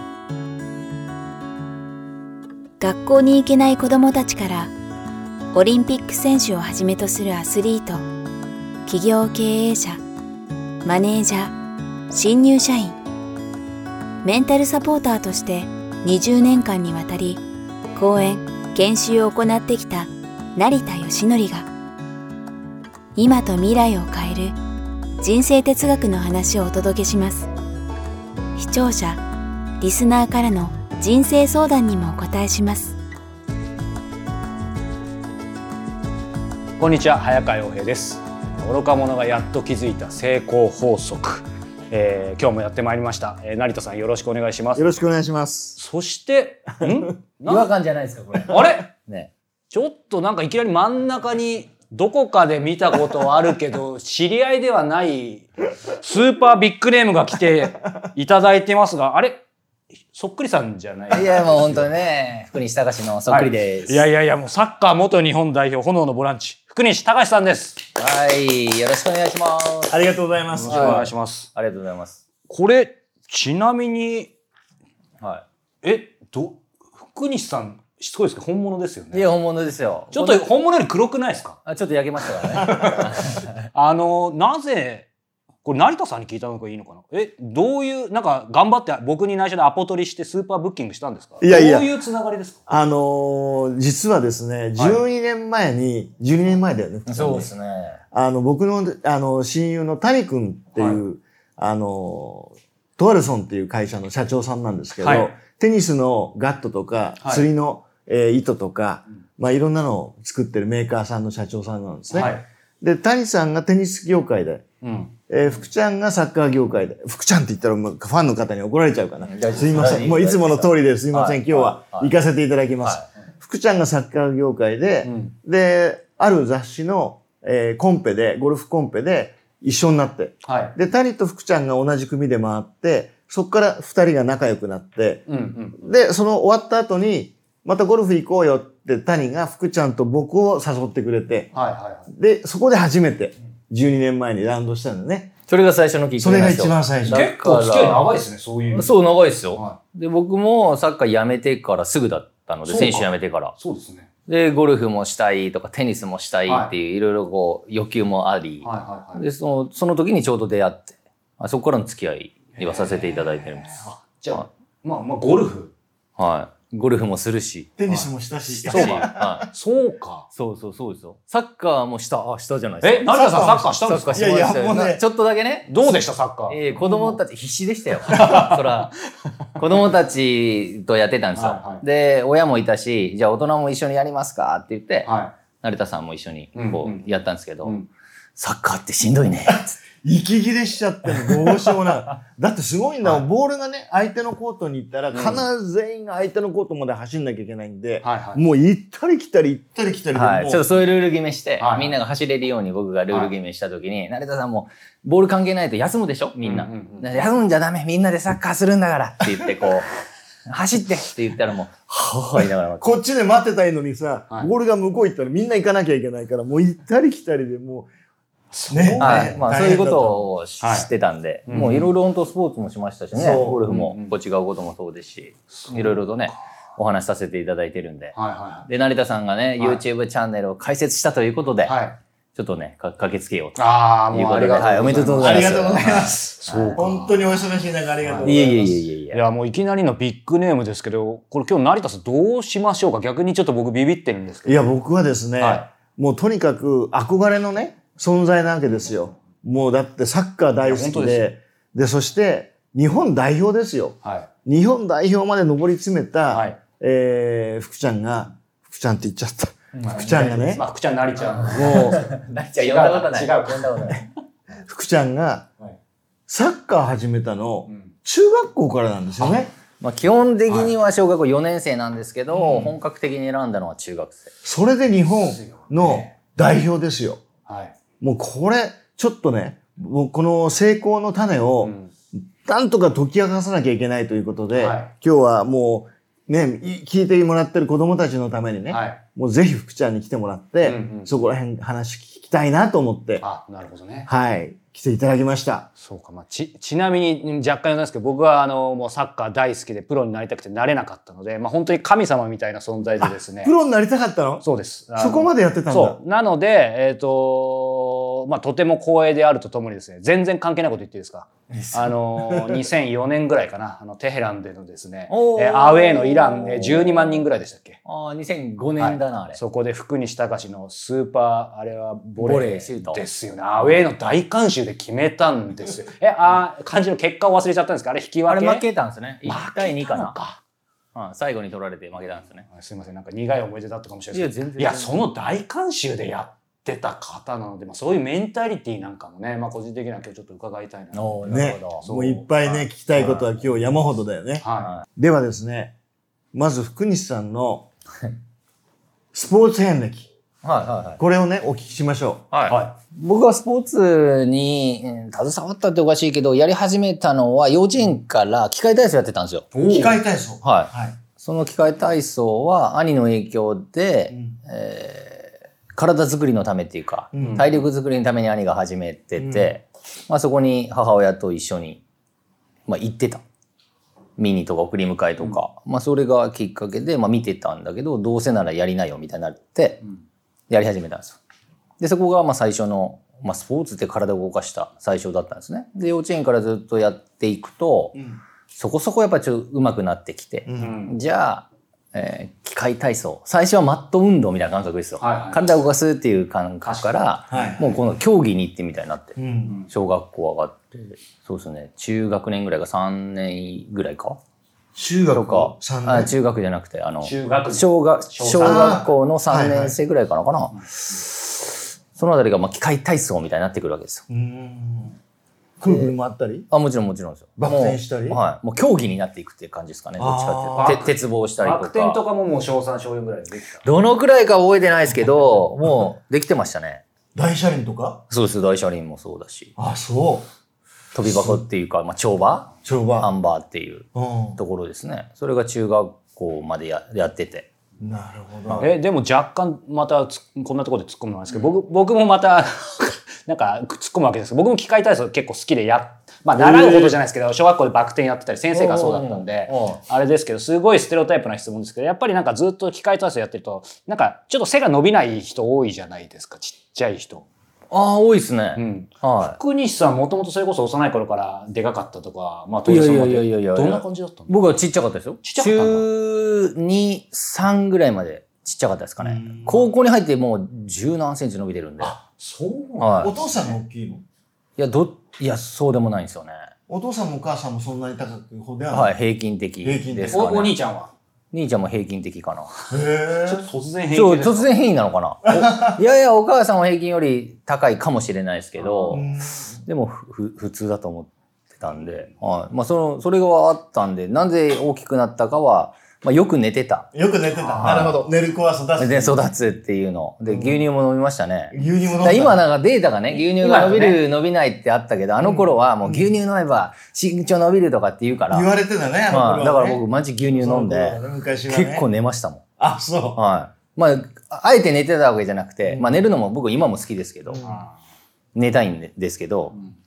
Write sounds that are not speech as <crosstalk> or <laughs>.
学校に行けない子どもたちから、オリンピック選手をはじめとするアスリート、企業経営者、マネージャー、新入社員、メンタルサポーターとして20年間にわたり、講演、研修を行ってきた成田義則が、今と未来を変える人生哲学の話をお届けします視聴者リスナーからの人生相談にもお答えしますこんにちは早川洋平です愚か者がやっと気づいた成功法則、えー、今日もやってまいりました、えー、成田さんよろしくお願いしますよろしくお願いします。そしてん <laughs> 違和な感じゃないですか、これ。あれね。ちょっとなんかいきなり真ん中にどこかで見たことあるけ <laughs> ど知り合いではないスーパービッグネームが来ていただいてますがあれそっくりさんじゃないいや、もう本当にね、 <laughs> 福西隆のそっくりです。いやいやいやもうサッカー元日本代表炎のボランチ福西隆さんですはい、よろしくお願いします。ありがとうございますよろしくお願いしますありがとうございます。これちなみにはえど福西さんすごいですか本物ですよい。いねや、本物ですよ。ちょっと本物より黒くないですかあ、ちょっと焼けましたからね。あのなぜこれ成田さんに聞いたのがいいのかなえどういうなんか頑張って僕に内緒でアポ取りしてスーパーブッキングしたんですかいやいやどういうつながりですかあのー実はですね、12年前に、12年前だよね。 <laughs> そうですね。あの、僕の、あの、親友の谷君っていう、あのートワルソンっていう会社の社長さんなんですけど、はいテニスのガットとか、はい釣りの、えー糸とかん、まあ、いろんなのを作ってるメーカーさんの社長さんなんですね。はいで、谷さんがテニス業界で、うん、えー福ちゃんがサッカー業界で、福ちゃんって言ったらもうファンの方に怒られちゃうかな大丈夫。ですすいません。もういつもの通りですいません。今はい日はは行いかせていただきますは。福ちゃんがサッカー業界うで、ん、で、ある雑誌の、えーコンペで、ゴルフコンペで一緒になって、はいで、谷と福ちゃんが同じ組で回って、そこから二人が仲良くなって、うんうんで、その終わった後に、またゴルフ行こうよって谷が福ちゃんと僕を誘ってくれて、はいはいはいで、そこで初めて12年前にラウンドしたんだね。それが最初のきっかそけれがなんですよ一番最初。結構付き合い長いですねそういうそう、長いですよ。はで、僕もサッカー辞めてからすぐだったので、そうか選手辞めてから。そうですねで、ゴルフもしたいとか、テニスもしたいっていう、いろいろこう、欲求もあり。はいはいはいで、その、その時にちょうど出会って、あそこからの付き合いにはさせていただいてるんです。あじゃあまあまあゴルフはい。ゴルフもするし。テニスもしたし。そうかはそうかい。そうそうそうですよ。サッカーもした、あ、したじゃないですえ成か。田さんサッカーしたんサでッすかカーしてましたいやいやよ。もうねなちょっとだけね。どうでしたサッカーえー子供たち必死でしたよ。 <laughs> そら、子供たちとやってたんですよ。はいはいで、親もいたし、じゃあ大人も一緒にやりますかって言って、は成田さんも一緒にこうんうんうやったんですけど、うんサッカーってしんどいね。息切れしちゃってもどうしようもない。だってすごいんだもん。ボールがね、相手のコートに行ったら、必ず全員が相手のコートまで走んなきゃいけないんでい、はいはいもう行ったり来たり行ったり来たりではい、もちうょっとそういうルール決めして、はいみんなが走れるように僕がルール決めした時に、成田さんもボール関係ないと休むでしょみんな、うんうんうんだから休んじゃダメみんなでサッカーするんだからって言ってこ <laughs> う走ってって言ったらもう「はぁ」言いながらこっちで待ってたいのにさ、はいボールが向こう行ったらみんな行かなきゃいけないから、もう行ったり来たりでもう、ねはいまあ、そういうことをしはいしてたんで、うんうんもういろいろ本当スポーツもしましたしねそうゴルフもうんうんこう違うこともそうですしそういろいろとねお話しさせていただいてるんはで。いはで成田さんがね、YouTube チャンネルを開設したということで、いはい。はい。ちょっとねか駆けつけようとああ、いうもうこあとりで、がとうございます。はい、おめでとうございありがとうます。ございます。そうか本当にお忙しい中ありがとうございます。いえいえいえいえいいえ。や、もういきなりのビッグネームですけど、これ今日成田さんどうしましょうか逆にちょっと僕ビビってるんですけいや、僕はですね、はもうとにかく憧れのね、存在なわけですよ。もうだってサッカー大好いや本き当でで、で、そして日本代表ですよ。ど。はい。日本代表まで上り詰めた、はいえー、福ちゃんが、福ちゃんって言っちゃった。福ちゃんがねま、あ、福ちゃん成ちゃん。もう、なっちゃん呼んだことない。違う呼んだことない。福ちゃんがはい、サッカー始めたのう、ん中学校からなんですよね。まあ基本的には小学校4年生なんですけど、本格的に選んだのは中学生。それで日本の代表ですよ。はい。もうこれ、ちょっとね、もうこの成功の種を、うんなんとか解き明かさなきゃいけないということで、はい今日はもう、ね、い聞いてもらってる子供たちのためにね、はい。もうぜひ福ちゃんに来てもらって、うんうんそこら辺話聞きたいなと思って、あ、なるほどね。はい、来ていただきました。そうか、まあ、ち、ちなみにうん若干なんですけど、僕はあの、もうサッカー大好きでプロになりたくてなれなかったので、まあ本当に神様みたいな存在でですねプ。ロになりたかったのそそうです。あのこまでやってたんだ。そう。なので、えっ、とまあとても光栄であるとともにですね、全然関係ないこと言っていいですかあのー、2004年ぐらいかな、あの、テヘランでのですね、えおーーアウェーのイラン、えー12万人ぐらいでしたっけああ、2005年だな、あれ。そこで福西隆のスーパー、あれはボレーボレーシュートですよね。アウェーの大観衆で決めたんですよ。え、あー、感じの結果を忘れちゃったんですかあれ引きあ分けれ負けたんですね。負けたの1対2かな。うん、最後に取られて負けたんですね。あすいません、なんか苦い思い出だったかもしれないですけど全いや、その大観衆でやってた方なので、まあ、そういうメンタリティなんかもね、まあ、個人的には今日ちょっと伺いたいな。おーなるねほど。、そうもういっぱいね、聞きたいことは今日山ほどだよね。はではですね、まず福西さんのスポーツ遍歴。はいはいはい。これをね、お聞きしましょい。は僕はスポーツにうん携わったっておかしいけど、やり始めたのは幼稚園から機械体操やってたんですよ。う。機械体操。はい。はい。その機械体操は兄の影響で、うんえー体作りのためっていうか、うん体力作りのために兄が始めてて、まあ、そこに母親と一緒に、まあ、行ってた。ミニとか送り迎えとか、まあそれがきっかけで、まあ、見てたんだけどどうせならやりなよみたいになってい。うんやり始めたんですよ。でそこがまあ最初の、まあ、スポーツで体を動かした最初だったんですね。で幼稚園からずっとやっていくと、そこそこやっぱちょっと上手くなってきて、うんうんじゃあ、えー機械体操。最初はマット運動みたいな感覚ですよ。はいはい体を動かすっていう感覚から、はいもうこの競技に行ってみたいになって。うん。小学校上がって、そうですね、中学年ぐらいか3年ぐらいか中学とか、三あ年。中学じゃなくて、あの、中学生小学小小学校の3はいはい年生ぐらいかなかな。そのあたりが、まあ、機械体操みたいになってくるわけですよ。うん。くるくる回ったりあもちろんもちろんですよ。バク転したりもうはい。もう競技になっていくっていう感じですかね。どっちかっていうあーと。て鉄棒したりとか。バク転とかももう小3、小4ぐらいでできた。どのくらいか覚えてないですけど、もうできてましたね。大車輪とかそうです。大車輪もそうだし、あ、そう。飛び箱っていうか、まあ、跳馬跳馬。アンバーっていううところですね。それが中学校までややってて。ん。なるほど。え、でも若干またつこんなところで突っ込むのなんですけど、僕、僕もまた、 <laughs> なんか突っ込むわけですけど、僕も機械体操結構好きでや、まあ習うことじゃないですけど、小学校でバク転やってたり、先生がそうだったんでおうおうおう、あれですけど、すごいステレオタイプな質問ですけど、やっぱりなんかずっと機械体操やってると、なんかちょっと背が伸びない人多いじゃないですか、ちっちゃい人。ああ、多いですね。うん。は福西さんもともとそれこそ幼い頃からでかかったとか、まあい。当時そうだけどいどんな感じだったの僕はちっちゃかったですよ。ちっちゃかったんだ中2、3ぐらいまでちっちゃかったですかね。高校に入ってもう十何センチ伸びてるんで。そうはい。お父さんが大きいのいや、ど、いや、そうでもないんですよね。お父さんもお母さんもそんなに高くほではな。はいい、平均的平均的ですおかおね。兄ちゃんは兄ちゃんも平均的かな。へちょっと突然変ちょ形っでと突然変異なの <laughs> かな。おいやいや、お母さんは平均より高いかもしれないですけど、ーでもふふ普通だと思ってたんで、はい。まあ、その、それがあったんで、なぜ大きくなったかは、まあ、よく寝てた。よく寝てた。はいなるほど。寝る子は育で、つ。育つっていうの。で、牛乳も飲みましたね。牛乳も飲んだからだ。今なんかデータがね、牛乳が伸び今る、伸びないってあったけど、あの頃はもう牛乳飲めば身長伸びるとかって言うから、言われてたね、あのまあ、頃だかはらね僕マジ牛乳飲んでその、頃はね昔はね結構寝ましたもん。あ、そはい。まあ、あえて寝てたわけじゃなくて、まあ寝るのも僕今も好きですけど、あ寝たいんですけど、